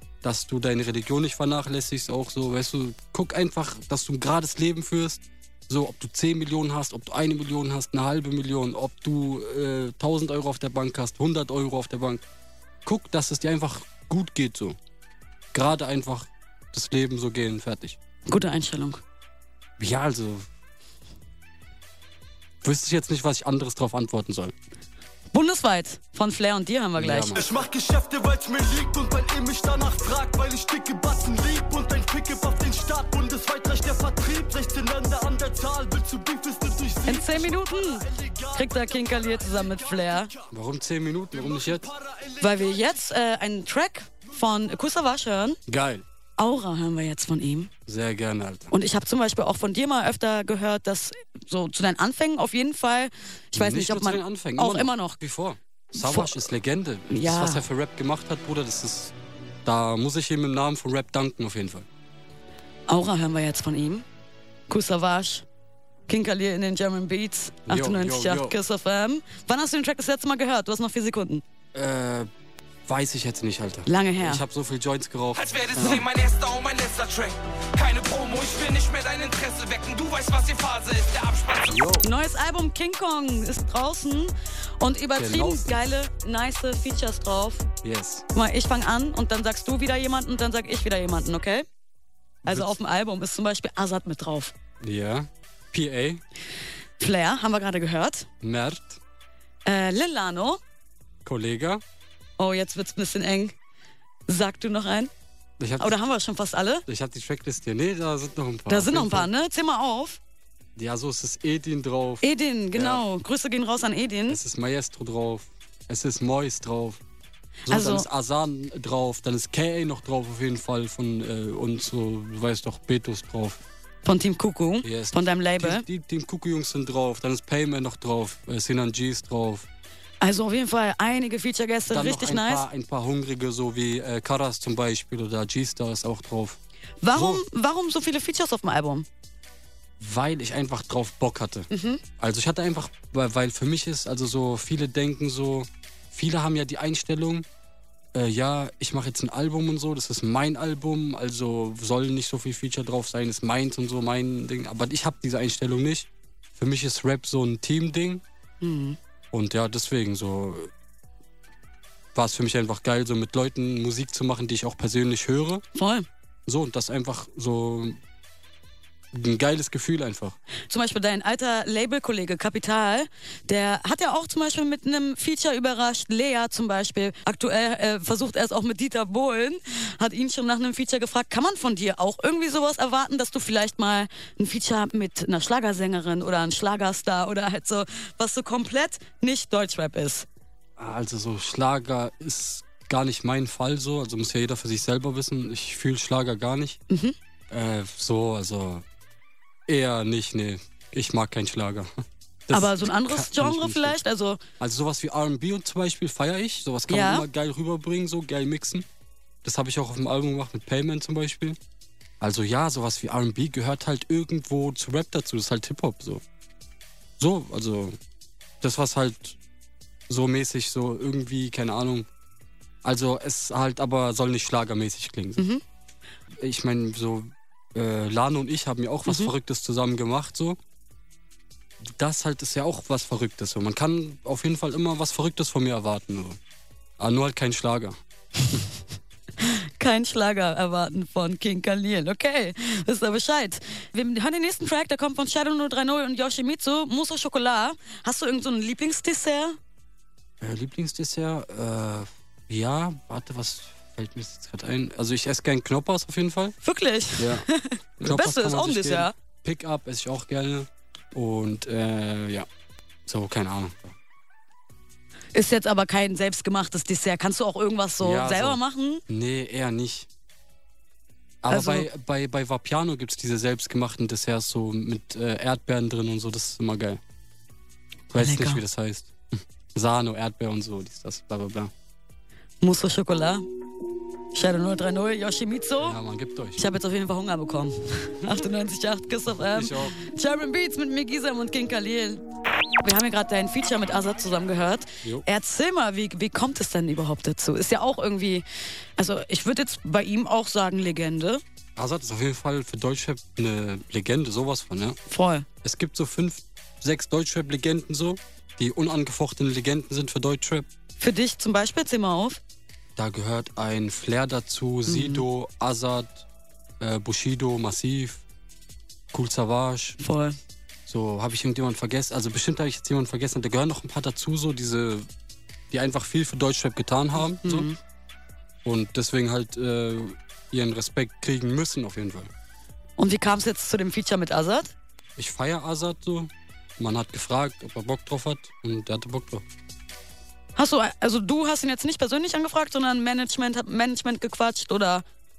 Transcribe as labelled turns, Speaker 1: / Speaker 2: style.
Speaker 1: dass du deine Religion nicht vernachlässigst. Auch so, weißt du, guck einfach, dass du ein gerades Leben führst. So, ob du 10 Millionen hast, ob du eine Million hast, eine halbe Million, ob du äh, 1000 Euro auf der Bank hast, 100 Euro auf der Bank. Guck, dass es dir einfach gut geht so. Gerade einfach das Leben so gehen, fertig.
Speaker 2: Gute Einstellung.
Speaker 1: Ja, also. Wüsste ich jetzt nicht, was ich anderes drauf antworten soll.
Speaker 2: Bundesweit von Flair und dir haben wir gleich.
Speaker 1: Ja, Mann.
Speaker 3: Ich mach Geschäfte, weil's mir liegt und mein Image danach fragt, weil ich dicke Batzen lieb und ein Pickup auf den Start. Bundesweit reicht der Vertrieb, 16 Länder an der Zahl, willst du Beef, ist nicht durch sie.
Speaker 2: In 10 Minuten kriegt er King Khalil zusammen mit Flair,
Speaker 1: Warum 10 Minuten? Warum nicht jetzt?
Speaker 2: weil wir jetzt äh, einen Track von Kusawasch hören.
Speaker 1: Geil.
Speaker 2: Aura hören wir jetzt von ihm.
Speaker 1: Sehr gerne, Alter.
Speaker 2: Und ich habe zum Beispiel auch von dir mal öfter gehört, dass so zu deinen Anfängen auf jeden Fall, ich weiß nicht,
Speaker 1: nur
Speaker 2: ob
Speaker 1: zu
Speaker 2: man
Speaker 1: den Anfängen,
Speaker 2: auch immer noch.
Speaker 1: Wie vor. Savage ist Legende.
Speaker 2: Ja.
Speaker 1: Das, was er für Rap gemacht hat, Bruder, das ist. Da muss ich ihm im Namen von Rap danken, auf jeden Fall.
Speaker 2: Aura hören wir jetzt von ihm. Kusawasch, King Khalil in den German Beats,
Speaker 1: Jo, jo,
Speaker 2: 98.8
Speaker 1: jo.
Speaker 2: Kiss FM. Wann hast du den Track das letzte Mal gehört? Du hast noch vier Sekunden.
Speaker 1: Äh, weiß ich jetzt nicht, Alter.
Speaker 2: Lange her.
Speaker 1: Ich habe so viel Joints geraucht.
Speaker 4: Als wäre das Ding mein erster und mein letzter Track. Keine Promo, ich will nicht mehr dein Interesse wecken. Du weißt, was die Phase ist, der Abspann.
Speaker 2: Neues Album King Kong ist draußen und übertrieben
Speaker 1: Gelaufen.
Speaker 2: geile, nice Features drauf.
Speaker 1: Yes.
Speaker 2: Guck mal, ich fange an und dann sagst du wieder jemanden und dann sag ich wieder jemanden, okay? Also auf dem Album ist zum Beispiel Azad mit drauf.
Speaker 1: Ja. PA.
Speaker 2: Flair, haben wir gerade gehört.
Speaker 1: Mert.
Speaker 2: Äh, Lilano.
Speaker 1: Kollege.
Speaker 2: Oh, jetzt wird's ein bisschen eng. Sag du noch einen?
Speaker 1: Ich habe
Speaker 2: Oder haben wir schon fast alle?
Speaker 1: ich hab die Tracklist hier. Nee, da sind noch ein paar.
Speaker 2: Da
Speaker 1: Auf
Speaker 2: sind noch ein
Speaker 1: jeden
Speaker 2: paar,
Speaker 1: Fall.
Speaker 2: ne? Zähl mal auf.
Speaker 1: Ja, so ist es Edin drauf.
Speaker 2: Edin, genau. Grüße gehen raus an Edin.
Speaker 1: Es ist Maestro drauf. Es ist Mois drauf. So,
Speaker 2: Also-
Speaker 1: dann ist Asan drauf. Dann ist KA noch drauf auf jeden Fall von äh, und so, du weißt doch, Betos drauf.
Speaker 2: Von Team Kuku.
Speaker 1: Yes.
Speaker 2: Von deinem Label.
Speaker 1: Die, die, die Kuku-Jungs sind drauf. Dann ist Payman noch drauf. Äh, Sinan G ist drauf.
Speaker 2: Also auf jeden Fall einige Feature-Gäste.
Speaker 1: Dann
Speaker 2: Richtig
Speaker 1: noch ein,
Speaker 2: nice.
Speaker 1: paar, ein paar Hungrige, so wie äh, Karas zum Beispiel oder G-Star ist auch drauf.
Speaker 2: Warum,
Speaker 1: So.
Speaker 2: warum so viele Features auf dem Album?
Speaker 1: weil ich einfach drauf Bock hatte. Also ich hatte einfach, weil weil für mich ist, also so viele denken so, viele haben ja die Einstellung, äh, ja, ich mache jetzt ein Album und so, das ist mein Album, also soll nicht so viel Feature drauf sein, ist meins und so mein Ding. Aber ich habe diese Einstellung nicht. Für mich ist Rap so ein Team-Ding. Und ja, deswegen so war es für mich einfach geil, so mit Leuten Musik zu machen, die ich auch persönlich höre.
Speaker 2: Voll.
Speaker 1: So, und das einfach so ein geiles Gefühl einfach.
Speaker 2: Zum Beispiel dein alter Labelkollege Kapital, der hat ja auch zum Beispiel mit einem Feature überrascht. Lea zum Beispiel. Aktuell äh, versucht er es auch mit Dieter Bohlen. Hat ihn schon nach einem Feature gefragt. Kann man von dir auch irgendwie sowas erwarten, dass du vielleicht mal ein Feature mit einer Schlagersängerin oder einem Schlagerstar oder halt so, was so komplett nicht Deutschrap ist?
Speaker 1: Also so Schlager ist gar nicht mein Fall so. Also muss ja jeder für sich selber wissen. Ich fühle Schlager gar nicht.
Speaker 2: Mhm.
Speaker 1: Äh, so, also eher nicht, nee. Ich mag keinen Schlager. Das
Speaker 2: Aber so ein anderes
Speaker 1: kann- kann ich
Speaker 2: Genre
Speaker 1: nicht.
Speaker 2: vielleicht? Also,
Speaker 1: Also sowas wie R&B und zum Beispiel feiere ich. Sowas kann
Speaker 2: Ja.
Speaker 1: man immer geil rüberbringen, so geil mixen. Das habe ich auch auf dem Album gemacht mit Payman zum Beispiel. Also ja, sowas wie R&B gehört halt irgendwo zu Rap dazu. Das ist halt Hip-Hop so. So, also das was halt so mäßig so irgendwie, keine Ahnung. Also es halt aber soll nicht schlagermäßig klingen. So. ich meine, so äh, Lane und ich haben ja auch was Verrücktes zusammen gemacht, so. Das halt ist ja auch was Verrücktes. So. Man kann auf jeden Fall immer was Verrücktes von mir erwarten. So. Aber nur halt kein Schlager.
Speaker 2: Kein Schlager erwarten von King Khalil. Okay, wisst ihr Bescheid. Wir hören den nächsten Track, der kommt von Shadow 030 und Yoshimitsu, Mousse au Chocolat. Hast du irgendein so ein Lieblingsdessert?
Speaker 1: Äh, Lieblingsdessert, äh, ja, warte, was fällt mir jetzt gerade ein? Also ich esse gern Knoppers auf jeden Fall.
Speaker 2: Wirklich?
Speaker 1: Ja.
Speaker 2: Das Beste ist auch ein Dessert.
Speaker 1: Pick-up esse ich auch gerne. Und äh, ja, so, keine Ahnung.
Speaker 2: Ist jetzt aber kein selbstgemachtes Dessert. Kannst du auch irgendwas so
Speaker 1: Ja,
Speaker 2: selber
Speaker 1: so.
Speaker 2: machen?
Speaker 1: Nee, eher nicht. Aber
Speaker 2: Also-
Speaker 1: bei, bei, bei Vapiano gibt es diese selbstgemachten Desserts so mit äh, Erdbeeren drin und so, das ist immer geil. Ich weiß
Speaker 2: Lecker.
Speaker 1: nicht, wie das heißt. Sano, Erdbeer und so, dies, das, bla bla bla.
Speaker 2: Mousse au Chocolat. Shadow 030, Yoshimitsu.
Speaker 1: Ja, man, gibt euch.
Speaker 2: Ich habe jetzt auf jeden Fall Hunger bekommen. 98,8 Kiss auf M.
Speaker 1: Ich auch.
Speaker 2: German Beats mit mir Gisam und King Khalil. Wir haben ja gerade dein Feature mit Azad zusammen gehört.
Speaker 1: Jo.
Speaker 2: Erzähl mal, wie, wie kommt es denn überhaupt dazu? Ist ja auch irgendwie, also ich würde jetzt bei ihm auch sagen Legende.
Speaker 1: Azad ist auf jeden Fall für Deutschrap eine Legende, sowas von, ja.
Speaker 2: Voll.
Speaker 1: Es gibt so fünf, sechs Deutschrap-Legenden so, die unangefochtene Legenden sind für Deutschrap.
Speaker 2: Für dich zum Beispiel, zähl mal auf.
Speaker 1: Da gehört ein Flair
Speaker 2: Mhm.
Speaker 1: dazu, Sido, Azad, äh, Bushido, Massiv, Cool Savage.
Speaker 2: Voll.
Speaker 1: So, habe ich irgendjemanden vergessen? Also bestimmt habe ich jetzt jemanden vergessen. Da gehören noch ein paar dazu, so diese, die einfach viel für Deutschrap getan haben. So. Und deswegen halt äh, ihren Respekt kriegen müssen auf jeden Fall.
Speaker 2: Und wie kam es jetzt zu dem Feature mit Azad?
Speaker 1: Ich feiere Azad so. Man hat gefragt, ob er Bock drauf hat und er hatte Bock drauf.
Speaker 2: Hast du, also du hast ihn jetzt nicht persönlich angefragt, sondern Management hat Management gequatscht oder